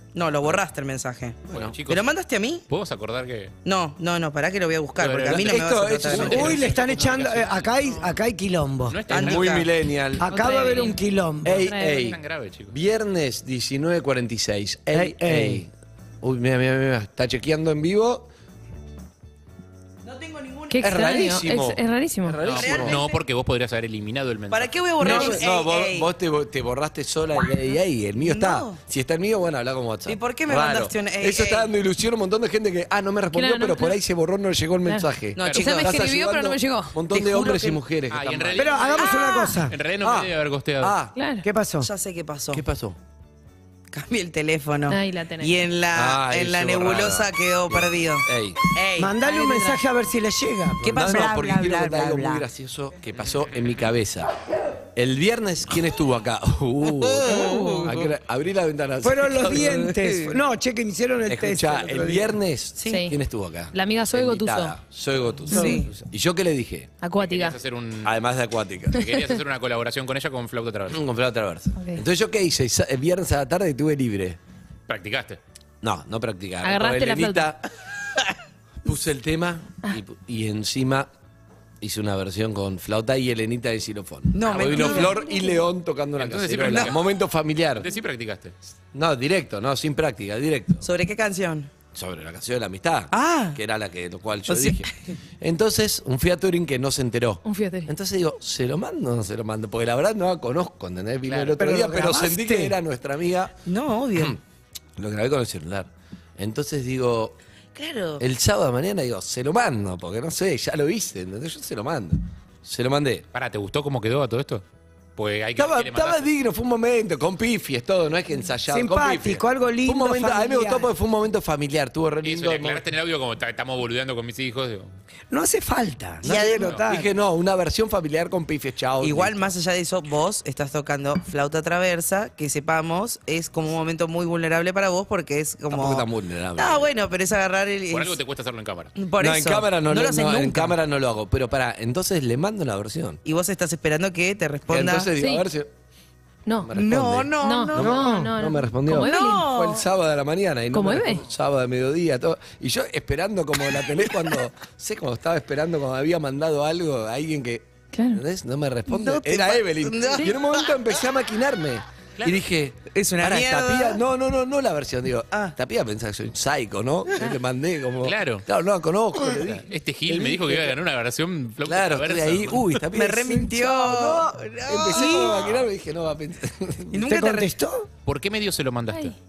No, lo borraste el mensaje. Bueno, ¿Me chicos, lo mandaste a mí? ¿podemos acordar que.? No, no, no, pará que lo voy a buscar, Pero, porque a pero, mí no me vas esto- a tratar esto de es- mentir. Uy, le están echando. eh, acá, hay, acá hay quilombo. No es tan, Tan- Muy Acá. millennial. Acá va a haber un quilombo. Ey, Otra vez. ey. tan grave, chicos. Viernes 19.46. Ey, Ey, ey. ey. Uy, mira, mira, mira. Está chequeando en vivo. No tengo ningún Qué Es extraño. rarísimo. Es, es rarísimo. Es No, rarísimo. Realmente- no, porque vos podrías haber eliminado el mensaje. ¿Para qué voy a No, borrar no, un no, ey, vos, ey? vos te, bo- te borraste sola el ey, ey. El mío está. No. Si está el mío, bueno, habla con WhatsApp. ¿Y por qué me mandaste un ey, Eso está ey? dando ilusión a un montón de gente que, ah, no me respondió, Claro, no, pero por claro. ahí se borró, no le llegó el Claro. mensaje. No, chicos. O sea, me Estás escribió, pero no me llegó. ayudando a Un montón Te de juro hombres que- y mujeres. que Ah, y están en mal. realidad- Pero hagamos una cosa. En realidad no Ah. me debe haber gosteado. Ah, Claro. ¿Qué pasó? Ya sé qué pasó. ¿qué pasó? Cambié el teléfono. Ahí la tenés. Y en la, Ay, en la ese nebulosa borrado. quedó Bien. perdido. Ey. Ey. Mandale un mensaje a ver si le llega. ¿Qué pasó? No, Bla, porque bla, quiero bla, contar bla, algo bla. muy gracioso que pasó en mi cabeza. El viernes, ¿quién estuvo acá? Uh, ¿a qué hora? abrí la ventana. Fueron los dientes. No, che, que me hicieron el test. Escucha, otro el día. viernes, Sí. ¿quién estuvo acá? La amiga Zoe Invitada, Gotuso. Zoe Gotuso. Sí. ¿Y yo qué le dije? Acuática. Querías hacer, un, Además de acuática. querías hacer una colaboración con ella con Flauta otra vez. Compré otra vez. Ok. Entonces, ¿yo qué hice? Sa- El viernes a la tarde tuve libre. Practicaste. No, no practicaba. Agarraste Con la Elenita, Puse el tema y, pu- y encima hice una versión con flauta y Elenita de xilofón. No, Después Ah, vino mentira. Flor y León tocando una Entonces sí cacerola. practicaste. Momento familiar. Entonces sí practicaste. No, directo, no, sin práctica, directo. ¿Sobre qué canción? Sobre la canción de la amistad. Ah. Que era la que, lo cual yo O sea- dije. Entonces, un Fiat Turing que no se enteró. Un fiatero. Entonces digo, ¿se lo mando o no se lo mando? Porque la verdad no la conozco, ¿entendés? Vino el otro Pero día, lo pero sentí grabaste. que era nuestra amiga. No, obvio. Lo grabé con el celular. Entonces digo, claro. el sábado de mañana digo, se lo mando, porque no sé, ya lo hice, ¿entendés? Yo se lo mando. Se lo mandé. Pará, ¿te gustó cómo quedó a todo esto? Pues hay que. Estaba, que le mandás- estaba digno, fue un momento, con pifies, todo, no es que ensayado. con Simpático, pifies. algo Fue un lindo, momento- a mí me familiar. gustó porque fue un momento familiar, tuvo re Eso, lindo. le aclaraste en el audio como "Ta- estamos boludeando con mis hijos. digo, No hace falta. Y No hace además- notar. Dije, no, una versión familiar con pifies, chao. Igual, más allá de eso, vos estás tocando flauta traversa, que sepamos, es como un momento muy vulnerable para vos porque es Tampoco como. tan vulnerable. Ah, bueno, pero es agarrar el. Por el- algo te cuesta hacerlo en cámara. por no, eso. en cámara no, lo lo- haces no, en nunca. cámara no lo hago, pero para, entonces le mando la versión. Y vos estás esperando que te responda. Entonces digo, Sí. a ver si No. No, me responde. no, no, no, no, no, No me respondió. Como Evelyn. No. Fue el sábado de la mañana. Y no ¿Cómo me Eve? respondió. Sábado de mediodía. Todo. Y yo esperando como la tenés cuando. sé como estaba esperando cuando había mandado algo a alguien que ¿Entendés? No me responde. No te Era pa- Evelyn. no. Y en un momento empecé a maquinarme. Y dije, Es una "Pará, esta mierda". piba- No, no, no, no la versión. Digo, ah, esta piba pensaba que soy un psycho, ¿no? Yo le mandé como. Claro. Claro, no la conozco. le dije. Este Gil me dijo que iba a ganar una versión floja. Claro, estoy perversa. ahí. Uy, esta piba Me es- remintió. Chao, No. no. Empecé como a maquinarme y dije, no, va a pensar. ¿Y nunca te contestó? ¿Por qué medio se lo mandaste?